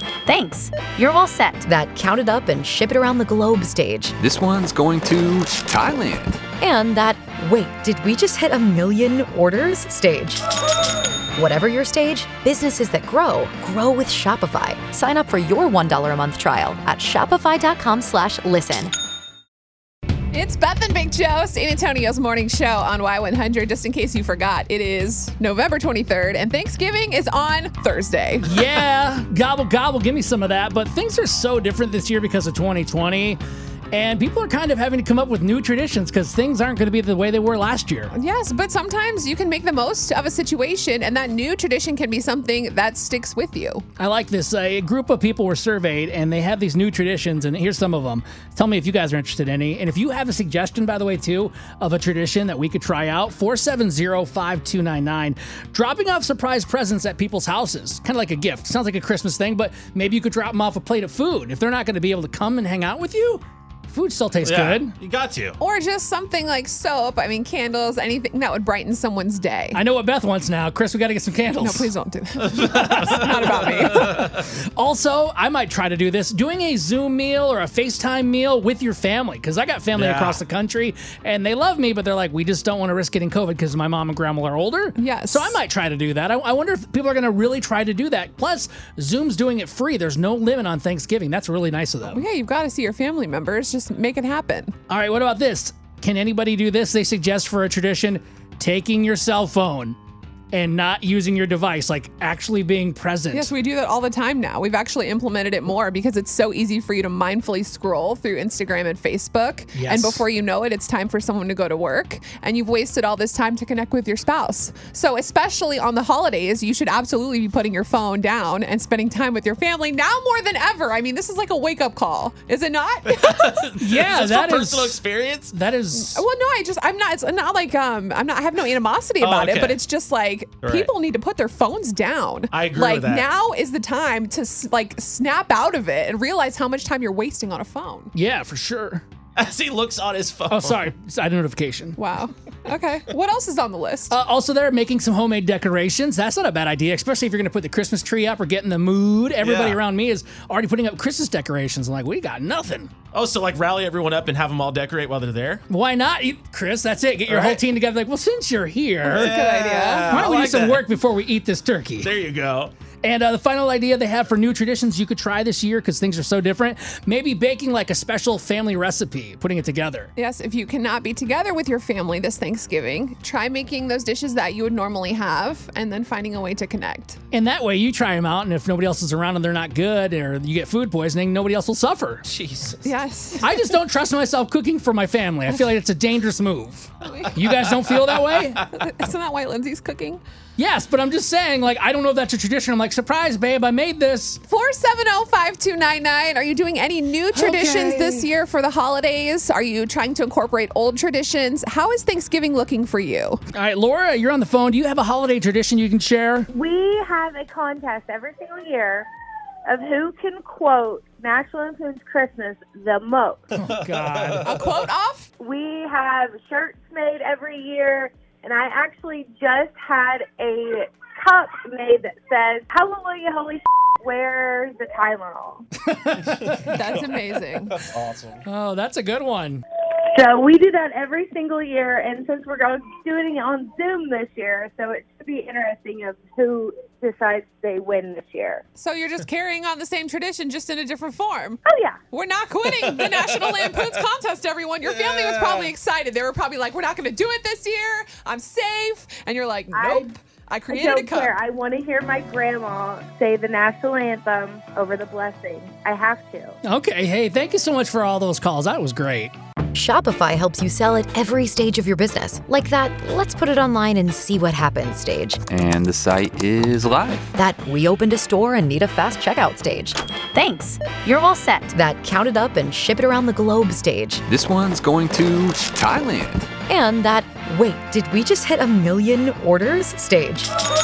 Thanks. You're all set. That count it up and ship it around the globe stage. This one's going to Thailand. And that, wait, did we just hit a million orders stage? Whatever your stage, businesses that grow, grow with Shopify. Sign up for your $1 a month trial at shopify.com slash listen. It's Beth and Big Joe, San Antonio's morning show on Y100. Just in case you forgot, it is November 23rd, and Thanksgiving is on Thursday. yeah, gobble gobble, give me some of that. But things are so different this year because of 2020. And people are kind of having to come up with new traditions because things aren't going to be the way they were last year. Yes, but sometimes you can make the most of a situation, and that new tradition can be something that sticks with you. I like this. Uh, A group of people were surveyed and they have these new traditions, and here's some of them. Tell me if you guys are interested in any. And if you have a suggestion, by the way, too, of a tradition that we could try out, 470 5299. Dropping off surprise presents at people's houses, kind of like a gift. Sounds like a Christmas thing, but maybe you could drop them off a plate of food. If they're not going to be able to come and hang out with you, food still tastes Yeah, good. You got to. Or just something like soap, I mean, candles, anything that would brighten someone's day. I know what Beth wants now. Chris, we got to get some candles. no, please don't do that. It's not about me. Also, I might try to do this doing a Zoom meal or a FaceTime meal with your family because I got family Yeah. across the country and they love me, but they're like, we just don't want to risk getting COVID because my mom and grandma are older. Yes. So I might try to do that. I, I wonder if people are going to really try to do that. Plus, Zoom's doing it free. There's no limit on Thanksgiving. That's really nice of them. Yeah, you've got to see your family members. Just make it happen. All right, what about this? Can anybody do this? They suggest for a tradition taking your cell phone and not using your device, like actually being present. Yes, we do that all the time now. We've actually implemented it more because it's so easy for you to mindfully scroll through Instagram and Facebook. Yes. And before you know it, it's time for someone to go to work. And you've wasted all this time to connect with your spouse. So, especially on the holidays, you should absolutely be putting your phone down and spending time with your family now more than ever. I mean, this is like a wake up call, is it not? yeah, Is this that from is personal experience. that is Well, no, I just I'm not. It's not like um I'm not. I have no animosity Oh, about it, okay. but it's just like Right. people need to put their phones down. I agree Like with that. now is the time to s- like snap out of it and realize how much time you're wasting on a phone. yeah for sure. As he looks on his phone. Oh, sorry. I had a notification. Wow. Okay. what else is on the list? Uh, also, they're making some homemade decorations. That's not a bad idea, especially if you're going to put the Christmas tree up or get in the mood. Everybody Yeah. around me is already putting up Christmas decorations. I'm like, we got nothing. Oh, so like rally everyone up and have them all decorate while they're there. Why not, You- Chris? That's it. Get your whole Right. team together. Like, well, since you're here, Good idea. Yeah, why don't I we like do some that. work before we eat this turkey? There you go. And uh, the final idea they have for new traditions you could try this year because things are so different. Maybe baking like a special family recipe, putting it together. Yes, if you cannot be together with your family this Thanksgiving, try making those dishes that you would normally have and then finding a way to connect. And that way you try them out, and if nobody else is around and they're not good or you get food poisoning, nobody else will suffer. Jesus. Yes. I just don't trust myself cooking for my family. I feel like it's a dangerous move. You guys don't feel that way? Isn't that why Lindsay's cooking? Yes, but I'm just saying, like, I don't know if that's a tradition. I'm like, surprise, babe, I made this. 470-5299. Are you doing any new traditions this year for the holidays? Are you trying to incorporate old traditions? How is Thanksgiving looking for you? All right, Laura, you're on the phone. Do you have a holiday tradition you can share? We have a contest every single year of who can quote National Lampoon's Christmas the most. God. A quote off? we have shirts made every year, and I actually just had a cup made that says "Hallelujah, Holy." Sh- Where's the Tylenol? That's amazing. Oh, that's a good one. So we do that every single year, and since we're going doing it on Zoom this year, so it should be interesting of who decides they win this year. So you're just carrying on the same tradition just in a different form. Oh yeah, We're not quitting the National Lampoon's contest, everyone. Your family was probably excited. They were probably like, "We're not going to do it this year. I'm safe." And you're like, I- "Nope. I I created a don't cup." care. I want to hear my grandma say the national anthem over the blessing. I have to. Okay, hey, thank you so much for all those calls. That was great. Shopify helps you sell at every stage of your business. Like that, let's put it online and see what happens stage. And the site is live. That we opened a store and need a fast checkout stage. Thanks. You're all set. That count it up and ship it around the globe stage. This one's going to Thailand. And that, wait, did we just hit a million orders stage?